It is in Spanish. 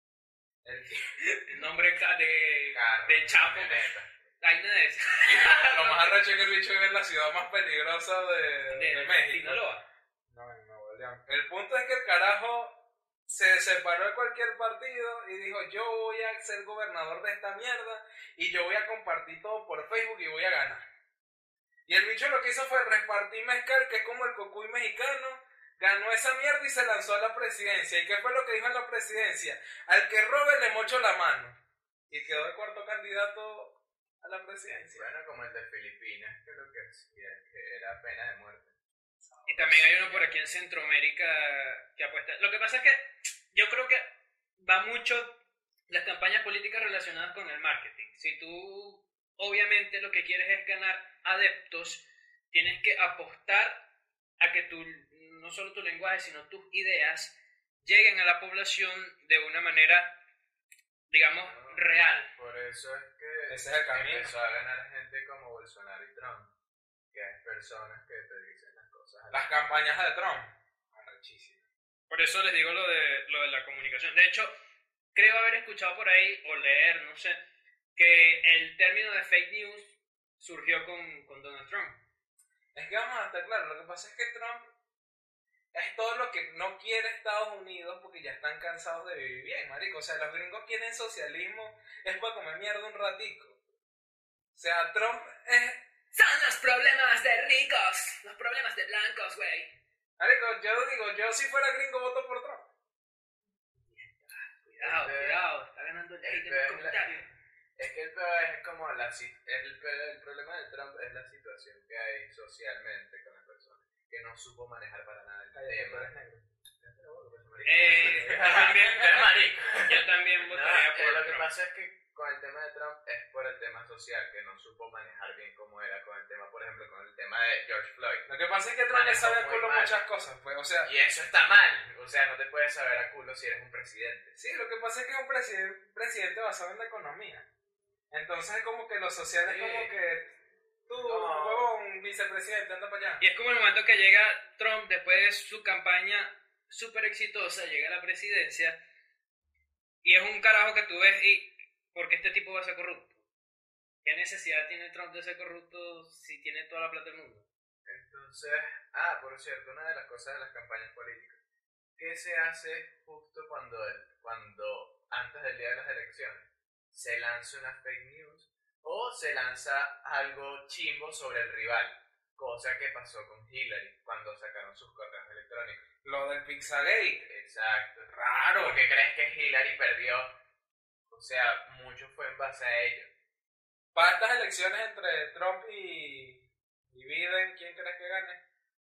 El tipo- El nombre ca- de, Carro, de Chapo. camioneta. Hay una de esas. Lo más arrecho es que el bicho vive en la ciudad más peligrosa de, De, de México. Sinaloa. No, en Nuevo León. El punto es que el carajo se separó de cualquier partido y dijo, yo voy a ser gobernador de esta mierda y yo voy a compartir todo por Facebook y voy a ganar. Y el bicho lo que hizo fue repartir mezcal, que es como el cocuy mexicano, ganó esa mierda y se lanzó a la presidencia. ¿Y qué fue lo que dijo en la presidencia? Al que robe le mocho la mano. Y quedó de cuarto candidato a la presidencia. Bueno, como el de Filipinas, que lo que decía que era pena de muerte. Y también hay uno por aquí en Centroamérica que apuesta. Lo que pasa es que yo creo que va mucho las campañas políticas relacionadas con el marketing. Si tú obviamente lo que quieres es ganar adeptos, tienes que apostar a que tu, no solo tu lenguaje, sino tus ideas lleguen a la población de una manera, digamos, real. Por eso es que Ese es el camino. empezó a ganar gente como Bolsonaro y Trump, que es personas que te dicen las cosas. a la- Las campañas de Trump. Arrechísimo. Por eso les digo lo de, lo de la comunicación. De hecho, creo haber escuchado por ahí o leer, no sé, que el término de fake news surgió con, con Donald Trump. Es que vamos a estar claros, lo que pasa es que Trump es todo lo que no quiere Estados Unidos porque ya están cansados de vivir bien, marico. O sea, los gringos quieren socialismo, es para comer mierda un ratico. O sea, Trump es... Son los problemas de ricos, los problemas de blancos, güey. Marico, yo digo, yo si fuera gringo voto por Trump. Cuidado, Este- cuidado, está ganando el hate en los este- comentarios. Es que el peor es como la si- es el, peor- el problema de Trump es la situación que hay socialmente con las personas, que no supo manejar para nada el tema. pues, Eh, yo también, marico, yo también No, votaría eh, lo por que Trump. pasa es que con el tema de Trump es por el tema social, que no supo manejar bien cómo era con el tema, por ejemplo, con el tema de George Floyd. Lo que pasa es que Trump le Manejó sabe a muy culo mal. muchas cosas, pues. O sea, Y eso está mal, o sea, no te puedes saber a culo si eres un presidente. sí, lo que pasa es que es un presiden- presidente basado en la economía. Entonces, como que lo social es Sí. como que... Tú, No. huevón, vicepresidente, anda para allá. Y es como el momento que llega Trump después de su campaña súper exitosa, llega a la presidencia y es un carajo que tú ves y ¿por qué este tipo va a ser corrupto? ¿Qué necesidad tiene Trump de ser corrupto si tiene toda la plata del mundo? Entonces, ah, por cierto, una de las cosas de las campañas políticas, ¿qué se hace justo cuando, el- cuando antes del día de las elecciones se lanza una fake news o se lanza algo chimbo sobre el rival? Cosa que pasó con Hillary cuando sacaron sus correos electrónicos. Lo del Pizzagate. Exacto. Raro. Porque crees que Hillary perdió. O sea, mucho fue en base a ello. Para estas elecciones entre Trump y, y Biden, ¿quién crees que gane?